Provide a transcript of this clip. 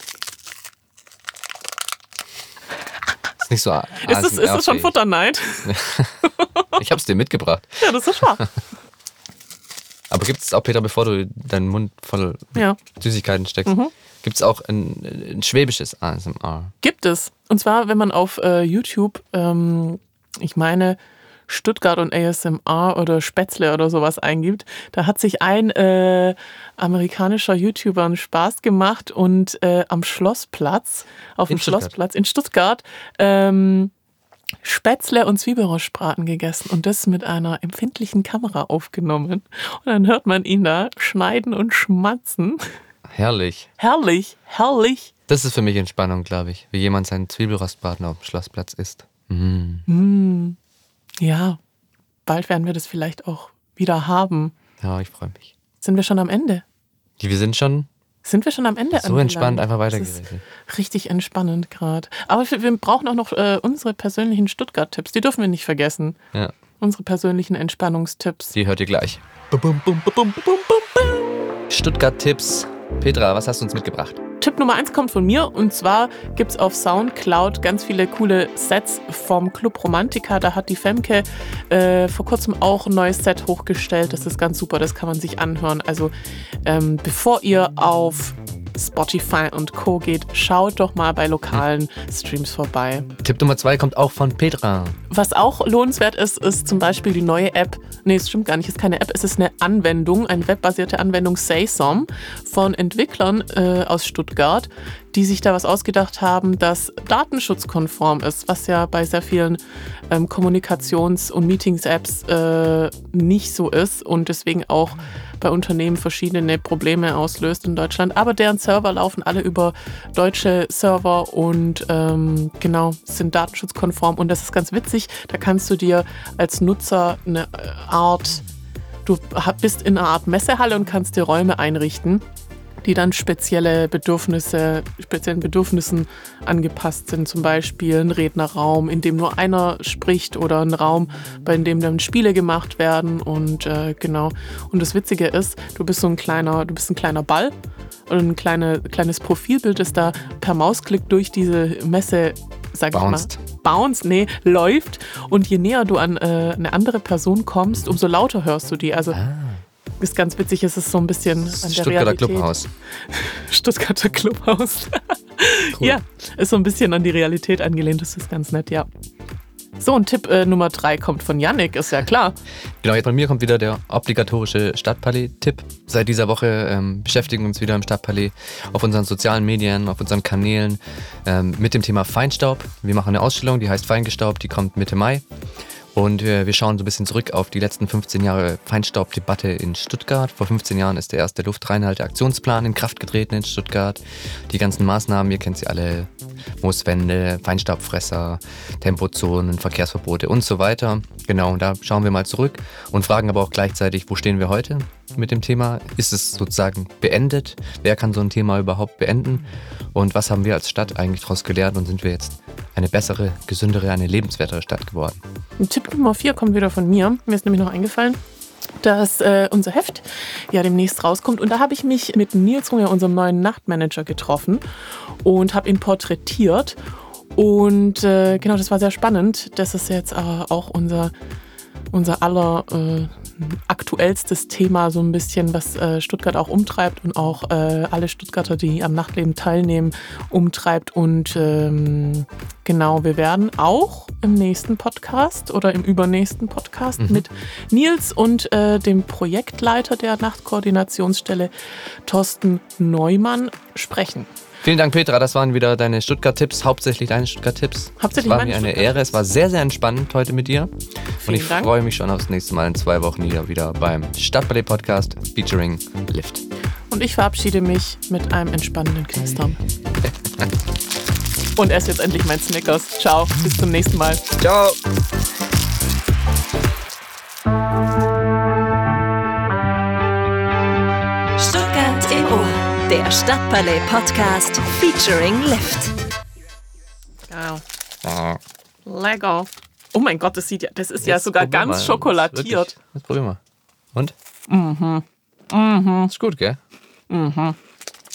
Ist nicht so Ist es, ist es schon. Futterneid? Ich hab's dir mitgebracht. ja, das ist wahr. Aber gibt es auch, Peter, bevor du deinen Mund voll Ja. Süßigkeiten steckst, Mhm. gibt es auch ein, ein schwäbisches ASMR? Gibt es. Und zwar, wenn man auf äh, YouTube, ähm, ich meine, Stuttgart und ASMR oder Spätzle oder sowas eingibt, da hat sich ein äh, amerikanischer YouTuber einen Spaß gemacht und äh, am Schlossplatz, auf dem. Schlossplatz in Stuttgart, ähm, Spätzle und Zwiebelrostbraten gegessen und das mit einer empfindlichen Kamera aufgenommen. Und dann hört man ihn da schneiden und schmatzen. Herrlich. Herrlich, herrlich. Das ist für mich Entspannung, glaube ich. Wie jemand seinen Zwiebelrostbraten auf dem Schlossplatz isst. Mm. Ja, bald werden wir das vielleicht auch wieder haben. Ja, ich freue mich. Sind wir schon am Ende? Wir sind schon Sind wir schon am Ende? so entspannt einfach weitergeredet. Richtig entspannend gerade. Aber wir, wir brauchen auch noch äh, unsere persönlichen Stuttgart-Tipps. Die dürfen wir nicht vergessen. Ja, Unsere persönlichen Entspannungstipps. die hört ihr gleich. Stuttgart-Tipps. Petra, was hast du uns mitgebracht? Tipp Nummer eins kommt von mir und zwar gibt es auf Soundcloud ganz viele coole Sets vom Club Romantica. Da hat die Femke äh, vor kurzem auch ein neues Set hochgestellt. Das ist ganz super, das kann man sich anhören. Also ähm, bevor ihr auf Spotify und Co. geht, schaut doch mal bei lokalen Streams vorbei. Tipp Nummer zwei kommt auch von Petra. Was auch lohnenswert ist, ist zum Beispiel die neue App. Nee, es stimmt gar nicht, es ist keine App, es ist eine Anwendung, eine webbasierte Anwendung SaySom von Entwicklern äh, aus Stuttgart, die sich da was ausgedacht haben, das datenschutzkonform ist, was ja bei sehr vielen ähm, Kommunikations- und Meetings-Apps äh, nicht so ist und deswegen auch bei Unternehmen verschiedene Probleme auslöst in Deutschland. Aber deren Server laufen alle über deutsche Server und ähm, genau sind datenschutzkonform. Und das ist ganz witzig. Da kannst du dir als Nutzer eine äh, Art, du bist in einer Art Messehalle und kannst dir Räume einrichten die dann spezielle Bedürfnisse, speziellen Bedürfnissen angepasst sind. Zum Beispiel ein Rednerraum, in dem nur einer spricht oder ein Raum, bei dem dann Spiele gemacht werden. Und äh, genau. Und das Witzige ist, du bist so ein kleiner, du bist ein kleiner Ball und ein kleine, kleines Profilbild, das da per Mausklick durch diese Messe, sag Bounced. ich mal, bounce, nee, läuft. Und je näher du an äh, eine andere Person kommst, umso lauter hörst du die. Also ist ganz witzig, es ist so ein bisschen an der Stuttgarter Realität. Clubhaus. Stuttgarter Clubhaus. Cool. Ja, ist so ein bisschen an die Realität angelehnt. Das ist ganz nett, ja. So, und Tipp äh, Nummer drei kommt von Yannick, ist ja klar. Genau, jetzt bei mir kommt wieder der obligatorische Stadtpalais-Tipp. Seit dieser Woche ähm, beschäftigen wir uns wieder im Stadtpalais auf unseren sozialen Medien, auf unseren Kanälen ähm, mit dem Thema Feinstaub. Wir machen eine Ausstellung, die heißt Feingestaubt, die kommt Mitte Mai. Und äh, wir schauen so ein bisschen zurück auf die letzten 15 Jahre Feinstaubdebatte in Stuttgart. Vor 15 Jahren ist der erste Luftreinhalte-Aktionsplan in Kraft getreten in Stuttgart. Die ganzen Maßnahmen, ihr kennt sie alle, Mooswände, Feinstaubfresser, Tempozonen, Verkehrsverbote und so weiter. Genau, da schauen wir mal zurück und fragen aber auch gleichzeitig, wo stehen wir heute mit dem Thema? Ist es sozusagen beendet? Wer kann so ein Thema überhaupt beenden? Und was haben wir als Stadt eigentlich daraus gelernt und sind wir jetzt eine bessere, gesündere, eine lebenswertere Stadt geworden? Tipp Nummer vier kommt wieder von mir. Mir ist nämlich noch eingefallen, dass äh, unser Heft ja demnächst rauskommt. Und da habe ich mich mit Nils Runge, unserem neuen Nachtmanager, getroffen und habe ihn porträtiert. Und äh, genau, das war sehr spannend. Das ist jetzt äh, auch unser, unser aller äh, aktuellstes Thema, so ein bisschen, was äh, Stuttgart auch umtreibt und auch äh, alle Stuttgarter, die am Nachtleben teilnehmen, umtreibt. Und ähm, genau, wir werden auch im nächsten Podcast oder im übernächsten Podcast mit Nils und äh, dem Projektleiter der Nachtkoordinationsstelle, Thorsten Neumann, sprechen. Vielen Dank, Petra. Das waren wieder deine Stuttgart-Tipps, hauptsächlich deine Stuttgart-Tipps. Hauptsächlich es war mir eine. Ehre. Es war sehr, sehr entspannend heute mit dir. und Vielen ich Dank. freue mich schon aufs nächste Mal in zwei Wochen hier wieder beim Stadtballet-Podcast featuring Lift. Und ich verabschiede mich mit einem entspannenden Knistern. Und esse jetzt endlich mein Snickers. Ciao, bis zum nächsten Mal. Ciao! Stuttgart im Ohr. Der Stadtpalais Podcast featuring Lift. Geil. Ja, Lecker. Oh mein Gott, das sieht ja, das ist ja jetzt sogar probier mal. ganz schokoladiert. Wirklich. Jetzt probier mal. Und? Mhm. Mhm. Ist gut, gell? Mhm.